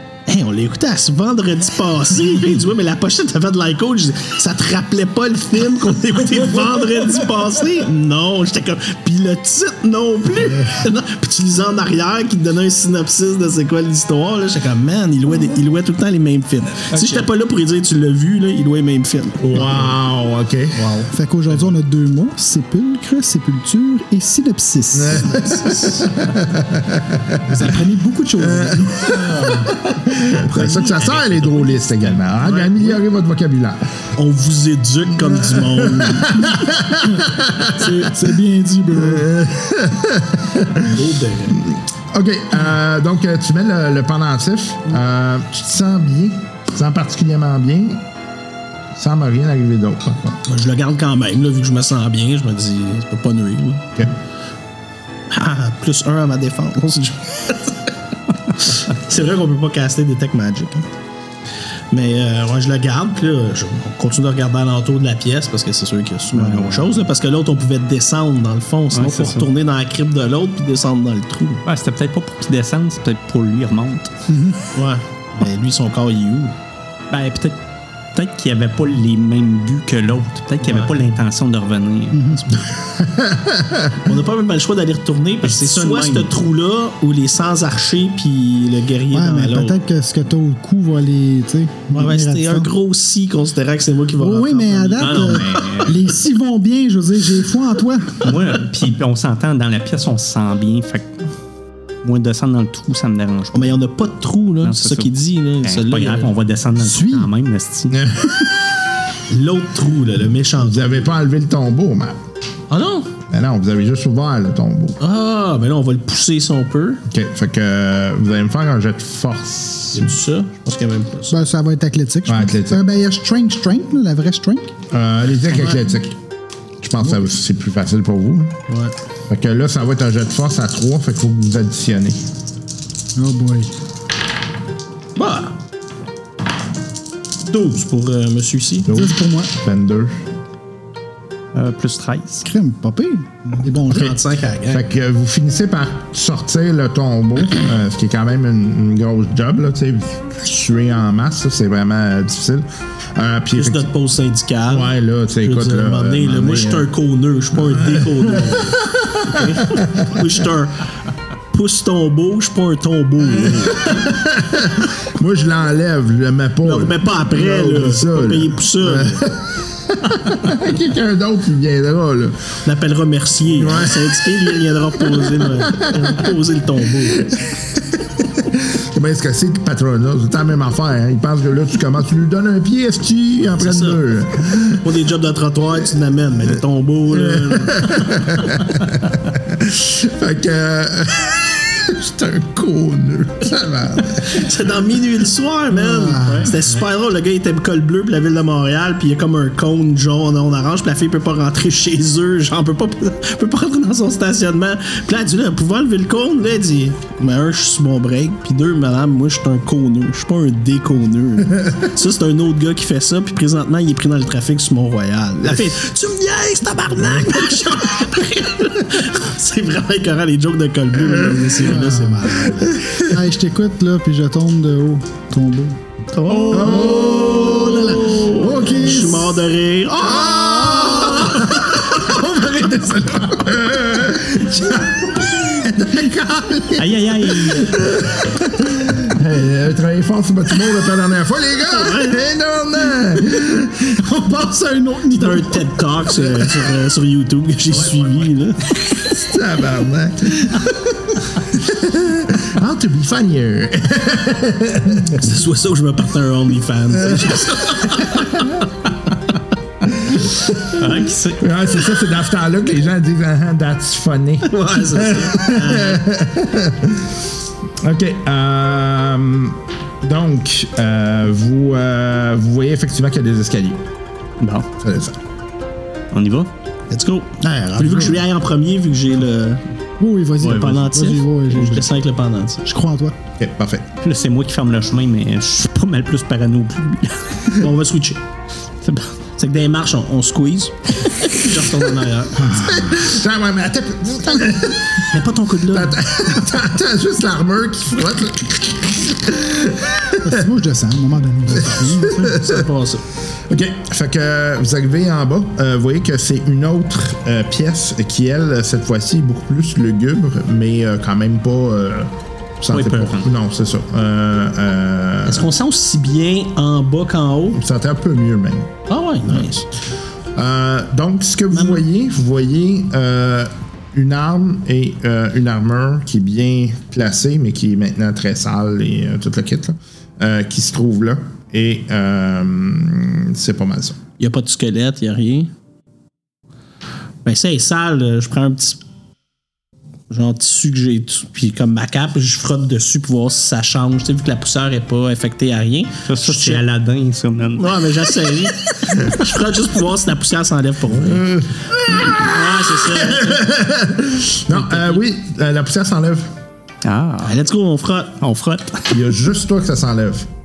Hey, on l'a écouté à ce vendredi passé. Puis il dit, ouais, mais la pochette avait de l'alcool. Je dis, ça te rappelait pas le film qu'on a écouté vendredi passé? Non, j'étais comme. Puis le titre non plus. Non. Puis tu lisais en arrière qui te donnait un synopsis de c'est quoi l'histoire. là. J'étais comme, man, il louait, des- il louait tout le temps les mêmes films. Si j'étais pas là pour lui dire, tu l'as vu, là, il louait les mêmes films. Wow, OK. Fait qu'aujourd'hui, on a deux mots sépulcre, sépulture et synopsis. Vous apprenez beaucoup de choses. C'est ça que ça sert, les drôlistes également. Hein, Améliorer votre vocabulaire. On vous éduque comme du monde. C'est- C'est bien dit, bro. OK, euh, donc euh, tu mets le, le pendentif. Euh, tu te sens bien. Tu te sens particulièrement bien. Sans me rien arriver d'autre. par contre. je le garde quand même, là, vu que je me sens bien. Je me dis, ça peut pas nuire. là. OK. Ah, plus un à ma défense. c'est vrai qu'on peut pas caster des tech magic. hein. Mais euh, ouais, je le garde, puis là, je on continue de regarder alentour de la pièce parce que c'est sûr qu'il y a souvent autre chose. là, parce que l'autre, on pouvait descendre dans le fond, sinon Ouais, faut c'est ça. retourner dans la crypte de l'autre puis descendre dans le trou. Ouais, c'était peut-être pas pour qu'il descende, c'est peut-être pour lui il remonte. Ouais. Mais lui, son corps, il est où? Ben, peut-être peut-être qu'il avait pas les mêmes buts que l'autre. Peut-être qu'il avait Ouais. pas l'intention de revenir. On n'a pas même pas le choix d'aller retourner parce que C'est c'est ça de soit même. ce trou-là ou les sans archers puis le guerrier Ouais, dans mais l'autre. peut-être que ce que t'as au cou va les. tu sais, Ouais, ben, venir à c'était un distance. gros si considérant que c'est moi qui va Oui, oui, rentrer en mais à premier. date, Ah, non, euh, mais- les six vont bien, je veux dire, j'ai foi en toi. Moi, puis on s'entend dans la pièce, on se sent bien. Fait que moi, descendre dans le trou, ça me dérange pas. Oh, mais il n'y en a pas de trou, là. Non, C'est c'est ça ça. qu'il dit, là. Ben, c'est Celui-là, pas grave, on va descendre dans le Suis. trou quand même, le style. L'autre trou, là, le méchant. Vous avez pas enlevé le tombeau, Matt. Ah non? Mais non, vous avez juste ouvert le tombeau. Ah, ben là, on va le pousser si on peut. OK, fait que euh, vous allez me faire un jet de force. C'est ça? Je pense qu'il y a même pas ça. Ben, ça va être athlétique. je Ouais, pense. athlétique. Euh, ben, il y a strength, strength, là, la vraie strength. Euh, les decks athlétiques. Je pense que ça- c'est plus facile pour vous. Ouais. Fait que là, ça va être un jet de force à 3, fait que vous vous additionnez. Oh boy. Bah! 12 pour euh, monsieur ici. 10 pour moi. 22. Euh, plus 13. Crime, pas pire. Des bons gens. 35 à la gang. Fait que euh, vous finissez par sortir le tombeau, euh, ce qui est quand même une, une grosse job, là, tu sais, vous suez en masse, ça, c'est vraiment euh, difficile. Euh, puis Plus effectivement- notre pause syndicale. Ouais, là, tu sais, Je veux écoute, dire, à là, un moment donné, euh, là, moi, je suis euh, un conneux, je suis pas un déconneux. Ok? Moi, je suis un pousse tombeau, je suis pas un tombeau. là. euh, Moi, je l'enlève, je le mets pas. On le là. remet pas après, Non, là. c'est ça, Faut pas là. payer pour ça. là. Quelqu'un d'autre qui viendra, là. On l'appellera Mercier. Le syndiqué, lui, il viendra poser le, poser le tombeau. Comment est-ce que c'est que le patronat? C'est la même affaire. Hein? Il pense que là, tu commences, tu lui donnes un pied, est-ce qu'il en prend C'est ça. deux? Pour des jobs de trottoir, tu l'amènes, mais les tombeaux, là. Fait que. euh, C'est un conneux. Ça va. C'était dans minuit le soir, man. C'était super drôle. Le gars, il était col bleu, puis la ville de Montréal, puis il y a comme un cône jaune, on arrange, puis la fille peut pas rentrer chez eux. Genre, peut pas, peut pas rentrer dans son stationnement. Puis là, elle dit, là, pouvez enlever le cône, là, elle dit. Mais un, je suis sur mon break, puis deux, madame, moi, je suis un conneux. Je suis pas un déconneux. ça, c'est un autre gars qui fait ça, puis présentement, il est pris dans le trafic sur Mont-Royal. La fille, tu me niaises, tabarnak! c'est vraiment écœurant, les jokes de col bleu, mais c'est là, c'est mal. Hey, je t'écoute, là, puis je tombe de haut. Tombeau. OK. Oh Je suis mort de rire. Oh, Ah! Aïe, aïe, aïe. Euh, travaillez fort sur votre mot la dernière fois, les gars! Énorme! On passe à un autre T'as niveau. un TED Talk sur, sur, euh, sur YouTube que j'ai suivi. Là. Tabarnak! How to be funnier! C'est soit ça ou je me partais un OnlyFans. Ah, qui sait? Ouais, c'est ça, c'est dans ce temps-là que les gens disent ah, ah, that's funny. ouais, c'est ça. OK. euh, donc, euh, vous, euh, vous voyez effectivement qu'il y a des escaliers. Bon, Ça descend. on y va? Let's go. Ah, Voulez-vous que je lui aille en premier vu que j'ai le, Oui, vas-y. le pendentif? Vas-y, ouais, j'ai- je descends avec le pendentif. Je crois en toi. OK, parfait. Là, c'est moi qui ferme le chemin, mais je suis pas mal plus parano que lui. Bon, on va switcher. C'est bon. C'est que dans les marches, on, on squeeze. je retourne en arrière. Attends, ouais, mais attends, attends, Mais pas ton coup de là. attends, attends, juste l'armure qui frotte. là. Parce que moi, je descends, à un moment donné. Ça passe. OK. Fait que vous arrivez en bas, euh, vous voyez que c'est une autre euh, pièce qui, elle, cette fois-ci, est beaucoup plus lugubre, mais euh, quand même pas. euh, vous sentez peur, pas- hein. Non, c'est ça. Euh, euh, Est-ce qu'on sent aussi bien en bas qu'en haut? vous sentez un peu mieux, même. Ah ouais, nice. Euh, donc, ce que vous voyez, vous voyez euh, une arme et euh, une armure qui est bien placée, mais qui est maintenant très sale et euh, tout le kit, là, euh, qui se trouve là. Et euh, c'est pas mal ça. Il a pas de squelette, euh, il a rien. Ben, c'est sale, je prends un petit. genre tissu que j'ai dessus, puis comme ma cape, je frotte dessus pour voir si ça change, tu sais, vu que la poussière est pas infectée à rien. Ça, ça Je c'est check. Aladdin, ça, man. Ouais, mais j'essaye. je frotte juste pour voir si la poussière s'enlève pour moi. ouais, c'est ça. Non, euh, oui, euh, la poussière s'enlève. Ah. Ah, Let's go, on frotte. On frotte. Il y a juste toi que ça s'enlève.